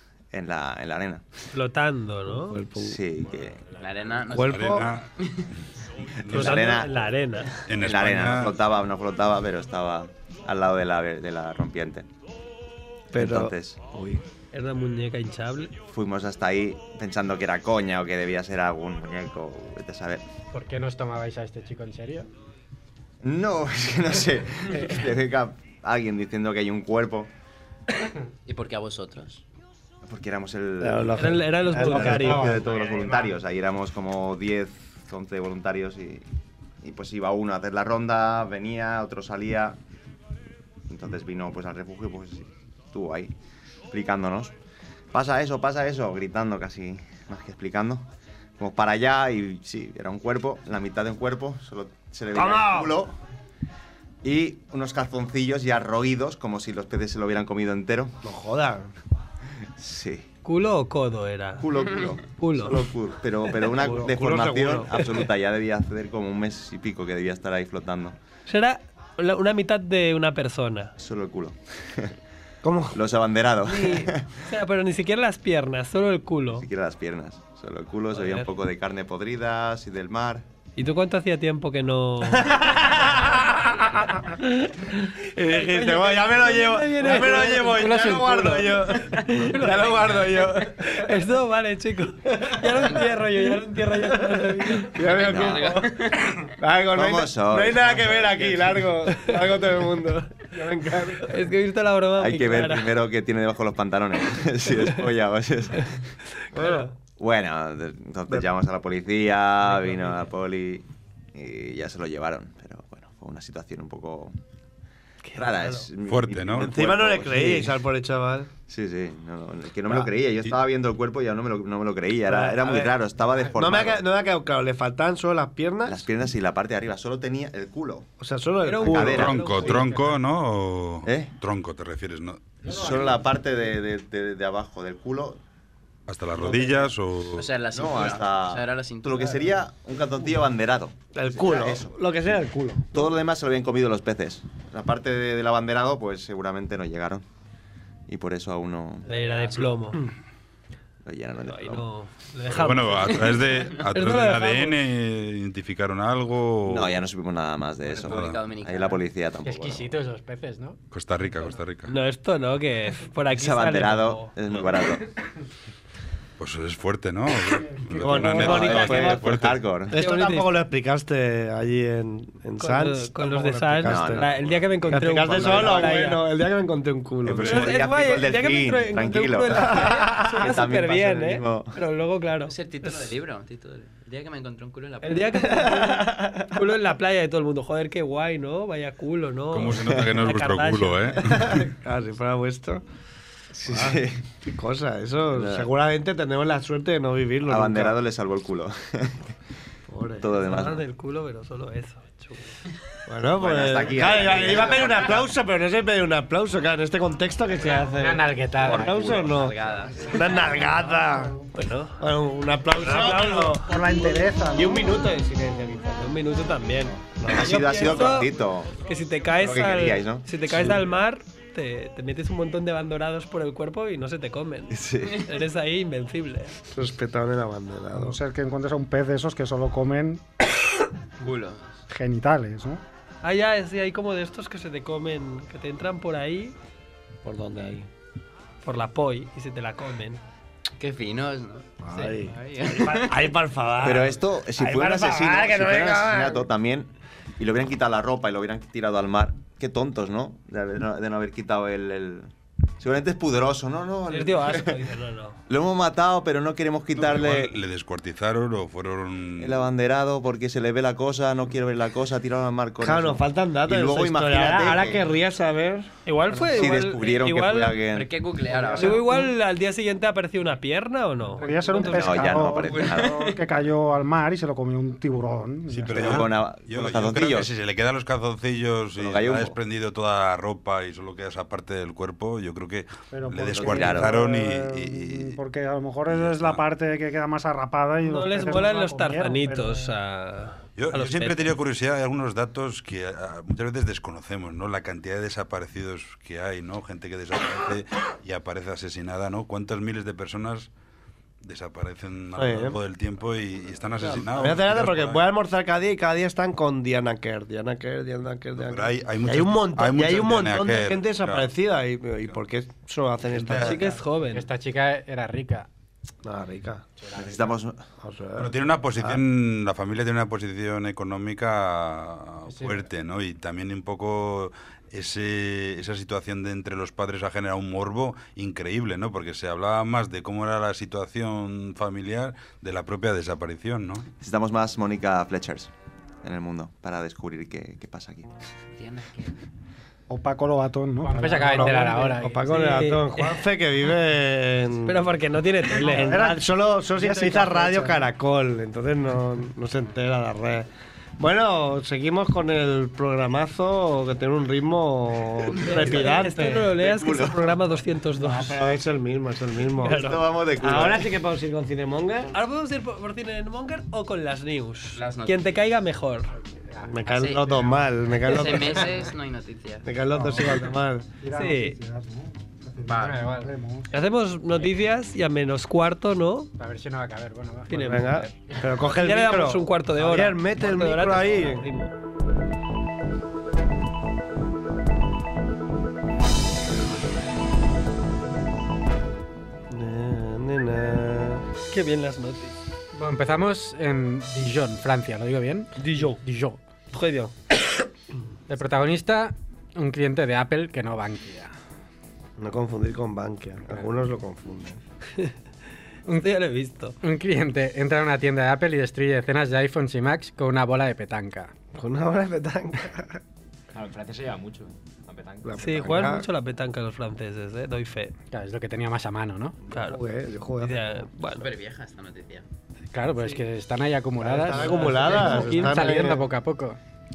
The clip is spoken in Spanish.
en la, en la arena. Flotando, ¿no? Sí, que... La arena no Cuerpo. Arena. Ah. en la Flotando arena, en la arena. En en la arena, no España, flotaba, no flotaba, pero estaba al lado de la, de la rompiente. Pero- Entonces, Era una muñeca hinchable. fuimos hasta ahí pensando que era coña o que debía ser algún muñeco, vete a saber. ¿Por qué no os tomabais a este chico en serio? No, es que no sé. Que Te venga alguien diciendo que hay un cuerpo, ¿Y por qué a vosotros? porque éramos el, Claro, lo- Eran, eran los Es lo que voluntarios. de todos los voluntarios. Ahí éramos como 10, 11 voluntarios y, y pues iba uno a hacer la ronda, venía, otro salía. Entonces vino pues al refugio, pues estuvo ahí explicándonos. Pasa eso, pasa eso, gritando casi más que explicando. Como para allá y sí, era un cuerpo, la mitad de un cuerpo, solo se le veía el culo. Y unos calzoncillos ya roídos, como si los peces se lo hubieran comido entero. No jodan. Sí. ¿Culo o codo era? Culo, culo. Culo. Solo culo. Pero, pero una Culo, deformación culo seguro. absoluta. Ya debía hacer como un mes y pico que debía estar ahí flotando. Será la- una mitad de una persona. Solo el culo. ¿Cómo? Los abanderados. O sea, pero ni siquiera las piernas, solo el Ni culo. siquiera las piernas. Solo el culo. Se veía Joder. un poco de carne podrida, así del mar. ¿Y tú cuánto hacía tiempo que no Y dijiste, bueno, ya me lo llevo, ya me lo llevo, ya lo guardo yo. Ya lo guardo yo. Esto vale, chico. Ya lo entierro yo, ya lo entierro yo. Ya me No. ocupo. Largo, no hay, ¿Cómo na- sois? no hay nada que ver aquí, largo. Largo todo el mundo. Yo me encargo. Es que he visto la broma. Hay muy que ver clara. primero qué tiene debajo los pantalones. si es polla o si es- Bueno, Bueno, de- entonces llamamos a la policía, vino la poli y ya se lo llevaron. Pero bueno, fue una situación un poco rara. Es mi- Fuerte, mi ¿no? primer Encima no le cuerpo, creíais sí. al pobre chaval. Sí, sí, no, no, es que no me Ah, lo creía. Yo estaba viendo el cuerpo y ya no me lo, no me lo creía. Era, era A muy ver. raro, estaba No deformado. me, ha, qued- no me ha quedado claro, le faltaban solo las piernas. Las piernas y la parte de arriba, solo tenía el culo. O sea, solo el Era un culo. cadera. Tronco, Sí. tronco, ¿no? O- ¿Eh? Tronco te refieres, ¿no? Solo la parte de, de- de- de abajo del culo. ¿Hasta las rodillas o...? Mm. O sea, la No, cintura. hasta O sea, era la cintura. lo que sería un calzoncillo abanderado. El culo, Eso. Lo que sea el culo. Todo lo demás se lo habían comido los peces. La parte de- del abanderado, pues seguramente no llegaron. Y por eso aún no La era de plomo. lo llenaron de plomo. No, lo Pero dejamos. Bueno, a través, de, a eh, Esto través lo del dejamos. ADN identificaron algo. o- No, ya no supimos nada más de eso. República Ahí la policía Qué tampoco. exquisitos los peces, ¿no? Costa Rica, Costa Rica. No, esto no, que por aquí Ese sale abanderado como- es muy barato. Pues es fuerte, ¿no? Una bonito, bonito, neta- una qué neta bonito. fuerte. Hardcore. Esto bonito. tampoco lo explicaste allí en, en Con, Sans. lo- con tampoco los de lo Sans, explicaste. la- el día que me Que encontré un explicaste solo lo Ahora ya. bueno, el día que me encontré un culo. Pero Es, eso es sería guay, pico el día que me delfín, encontré encontré un tranquilo. culo en la playa, suena Que también súper pasa bien, lo ¿eh? mismo. Pero luego, claro, Es el título del libro. título del- El día que me encontré un culo en la el día que me encontré un culo en la playa de todo el mundo, joder, qué guay, ¿no? Vaya culo, ¿no? ¿Cómo se nota que no es La vuestro Kardashian. culo, eh? Ah, si fuera vuestro. Sí, Ah, sí. Qué cosa, eso Nada. seguramente tenemos la suerte de no vivirlo. Abanderado le salvó el culo. nunca. Pobre. Todo lo demás. Hablar no. del culo, pero solo eso, chulo. Bueno, pues. Bueno, hasta aquí. ¿eh? claro, iba- iba a pedir un aplauso, pero no sé pedir un aplauso, claro, en este contexto que se hace. Una nalguetada. ¿Un aplauso o no? Una nalgada. Bueno, Bueno, un aplauso. Por la entereza. ¿no? y un minuto de silencio, quizás, un minuto también. Ha sido, ha sido cortito. Que si te caes, Lo que al, queríais, ¿no? si te caes al mar, te, te metes un montón de abandonados por el cuerpo y no se te comen. Sí. Eres ahí invencible. Respetable el abanderado. No ser que encuentres a un pez de esos que solo comen Culo. genitales, ¿no? Ah, ya, es- hay como de estos que se te comen, que te entran por ahí, ¿Por dónde hay? por la poi, y se te la comen. Qué finos, ¿no? Sí, Ay. ahí. Ay, por favor. Pero esto, si Ay, fuera un por favor, asesino, que si no fuera un venga. asesinato también, y le hubieran quitado la ropa y lo hubieran tirado al mar, qué tontos, ¿no? De, haber- no- de no haber quitado el, el- Seguramente es pudoroso, no, no. Les le- dio asco, dice, no, no. Lo hemos matado, pero no queremos quitarle Igual le descuartizaron o fueron. el abanderado porque se le ve la cosa, no quiero ver la cosa, tirado al mar con Claro, eso. nos faltan datos. Y de luego esa historia. imagínate Ahora, ahora que- querría saber. Igual fue. Si igual, descubrieron igual, que fue alguien. Pero hay que googlear ahora. Luego igual al día siguiente apareció una pierna o no. Podría ser un Entonces, No, ya no pescador aparece nada. que cayó al mar y se lo comió un tiburón. Sí, pero Pero yo, con a- yo- con los yo creo que calzoncillos. si se le quedan los calzoncillos y Con los se le ha gallumbo. desprendido toda la ropa y solo queda esa parte del cuerpo, yo creo que Pero le porque- descuartizaron y. Eh, y- Porque a lo mejor y ya esa es la está. parte que queda más arrapada y No los les peces no molan la los comieron, tarzanitos pero- a, Yo, a yo los siempre he peces. tenido curiosidad de algunos datos que ah, muchas veces desconocemos, ¿no? La cantidad de desaparecidos que hay, ¿no? Gente que desaparece y aparece asesinada, ¿no? ¿Cuántas miles de personas desaparecen a Oye, lo largo del tiempo y, y están asesinados? Voy a hacer algo porque Por ahí. voy a almorzar cada día y cada día están con Diana Kerr, Diana Kerr, Diana Kerr, Diana pero Kerr. hay- hay Y muchas- un montón, hay y hay muchas un Diana montón de Kerr, gente claro. desaparecida. ¿Y, y por qué solo hacen esta Sí que es joven. Esta chica era rica. Nada, Ah, rica. Necesitamos... O sea, Bueno, tiene una Ah. posición, la familia tiene una posición económica Sí. fuerte, ¿no? Y también un poco ese, esa situación de entre los padres ha generado un morbo increíble, ¿no? Porque se hablaba más de cómo era la situación familiar de la propia desaparición, ¿no? Necesitamos más Mónica Fletchers en el mundo para descubrir qué, qué pasa aquí. Diana, qué- O Paco Lobatón, ¿no? Juanfe se acaba de enterar ahora. O Paco Sí. Leatón, Juanfe que vive en. Pero porque no tiene tele. en ra- solo, solo sintoniza Radio Caracol, entonces no, no se entera la red. Bueno, seguimos con el programazo que tiene un ritmo Esto Este no trepidante. lo leas, que es el programa 202. Ah, pero es el mismo, es el mismo. Esto vamos de culo. Ahora sí que podemos ir con Cinemonga. Ahora podemos ir por, por Cinemonger o con las news. Las noticias. Quien te caiga mejor. Me caen Hace- los dos mal, me caen los Hace dos, meses no hay noticias. me caen los dos igual de mal. Sí. Vale, vale. Hacemos noticias y a menos cuarto, ¿no? A ver si no va a caber. Bueno, va. Tiene- Pues Venga, pero coge el ya le micro. damos un cuarto de hora. Javier, mete el Cuarto de micro hora, ahí. te- Qué bien las noticias. Bueno, empezamos en Dijon, Francia, ¿lo digo bien? Dijon. Dijon. Très bien. El protagonista, un cliente de Apple que no banquea. No confundir con Bankia. Algunos lo confunden. Un, ya lo he visto. Un cliente entra a una tienda de Apple y destruye decenas de iPhones y Macs con una bola de petanca. Con una bola de petanca. Claro, en Francia se lleva mucho. La petanca. Sí, juegan mucho la petanca los franceses, ¿eh? Doy fe. Claro, es lo que tenía más a mano, ¿no? Claro. Joder, Dice, Es bueno, súper vieja esta noticia. Claro, pues es que están ahí acumuladas. Claro, están acumuladas, Como que están saliendo ahí. poco a poco.